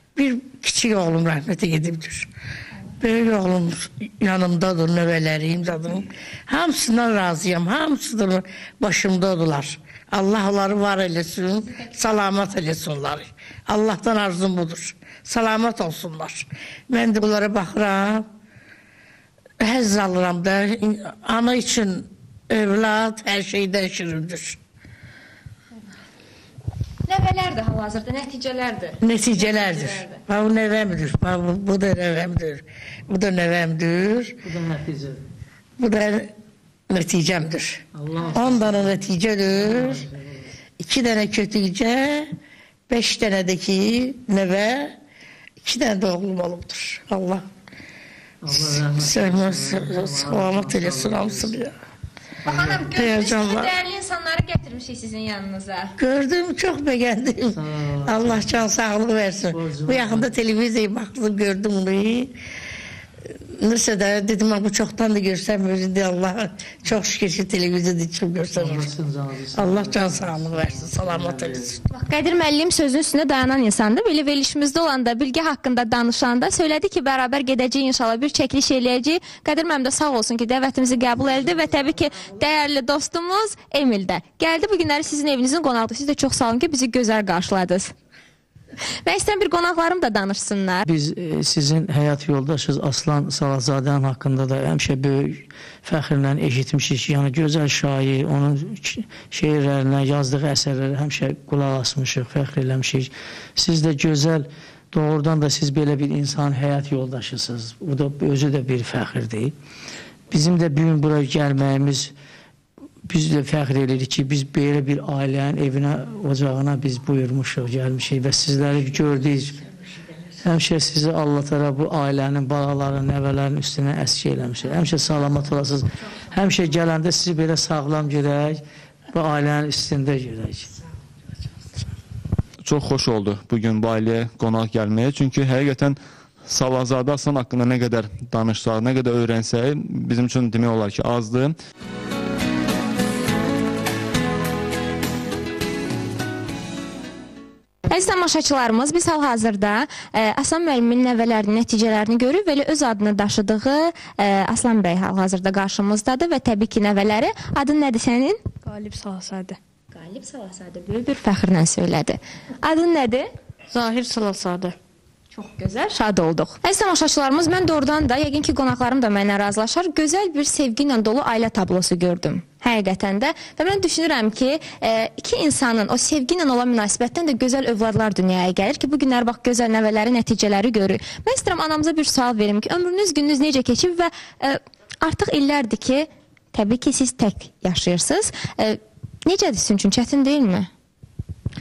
Bir küçük oğlum rahmete gidibdir. Böyük oğlum yanımdadır, növələrim zadım. Hamısından razıyam, hamısı da başımdadılar. Allah onları var eləsin, salamat eləsin onları. Allah'tan arzum budur. Salamat olsunlar. Mən də bunlara baxıram. Həzz alıram da. Ana üçün övlad hər şey dəyişirildir. Nəvələrdir hal-hazırda, nəticələrdir. Neticələrdir. Bax bu nəvəmdir. Bax bu, bu da nəvəmdir. Bu da nəvəmdir. Bu da nəticə. Bu da neticəmdir. Allah 10 dənə nəticədir. 2 dənə kötücə, 5 dənə də ki nəvə, 2 dənə də oğlum olubdur. Allah Sevmez, salamat eləsin hamısını ya. Bax anam, gördünüz Həyəcanla. dəyərli insanları gətirmişik sizin yanınıza. Gördüm, çox beğendim. Allah can sağlık versin. Bu yaxında televiziyaya baxdım, gördüm bunu. Neyse de dedim ama bu çoktan da özünde Allah çok şükür ki televizyonda çok görsem. Allah can sağlık versin, salamat eylesin. Bax, Qədir müəllim sözün üstündə dayanan insandır. Belə verilişimizdə olanda, bilgi haqqında danışanda söylədi ki, bərabər gedəcəyik inşallah bir çəkiliş eləyəcəyik. Qədir müəllim də sağ olsun ki, dəvətimizi qəbul etdi və təbii ki, dəyərli dostumuz Emil də gəldi. Bu günləri sizin evinizin qonağıdır. Siz də çox sağ olun ki, bizi gözəl qarşıladınız. Mən istəyirəm bir qonaqlarım da danışsınlar. Biz e, sizin həyat yoldaşınız Aslan Salazadənin haqqında da həmişə böyük fəxrlə eşitmişik. Yəni gözəl şair, onun şeirlərinə, yazdığı əsərlərə həmişə qulaq asmışıq, fəxr eləmişik. Siz də gözəl doğrudan da siz belə bir insan həyat yoldaşısınız. Bu da özü də bir fəxrdir. Bizim də bu gün bura gəlməyimiz biz də fəxr edirik ki, biz belə bir ailənin evinə, ocağına biz buyurmuşuq, gəlmişik və sizləri gördük. Həmişə sizi Allah təala bu ailənin, balaların, nəvələrin üstünə əski eləmişik. Həmişə salamat olasınız. Həmişə gələndə sizi belə sağlam görək, bu ailənin üstündə görək. Çox xoş oldu bu gün bu ailəyə qonaq gəlməyə. Çünki həqiqətən Salazadə Aslan haqqında nə qədər danışsaq, nə qədər öyrənsək, bizim üçün demək olar ki, azdır. Əziz tamaşaçılarımız, biz hal-hazırda e, Aslan müəllimin nəvələrinin nəticələrini görüb belə öz adını daşıdığı e, Aslan bəy hal-hazırda qarşımızdadır və təbii ki, nəvələri. Adın nədir sənin? Qalib Salasadə. Qalib Salasadə böyük bir fəxrlə söylədi. Adın nədir? Zahir Salasadə. Çox gözəl, şad olduq. Əziz tamaşaçılarımız, mən doğrudan da, yəqin ki, qonaqlarım da mənlə razılaşar, gözəl bir sevgi ilə dolu ailə tablosu gördüm. Həqiqətən də və mən düşünürəm ki, e, iki insanın o sevgi ilə olan münasibətdən də gözəl övladlar dünyaya gəlir ki, bu günlər bax gözəl nəvələri, nəticələri görürük. Mən istəyirəm anamıza bir sual verim ki, ömrünüz, gününüz necə keçib və e, artıq illərdir ki, təbii ki, siz tək yaşayırsınız. E, necədir sizin üçün? Çətin deyilmi?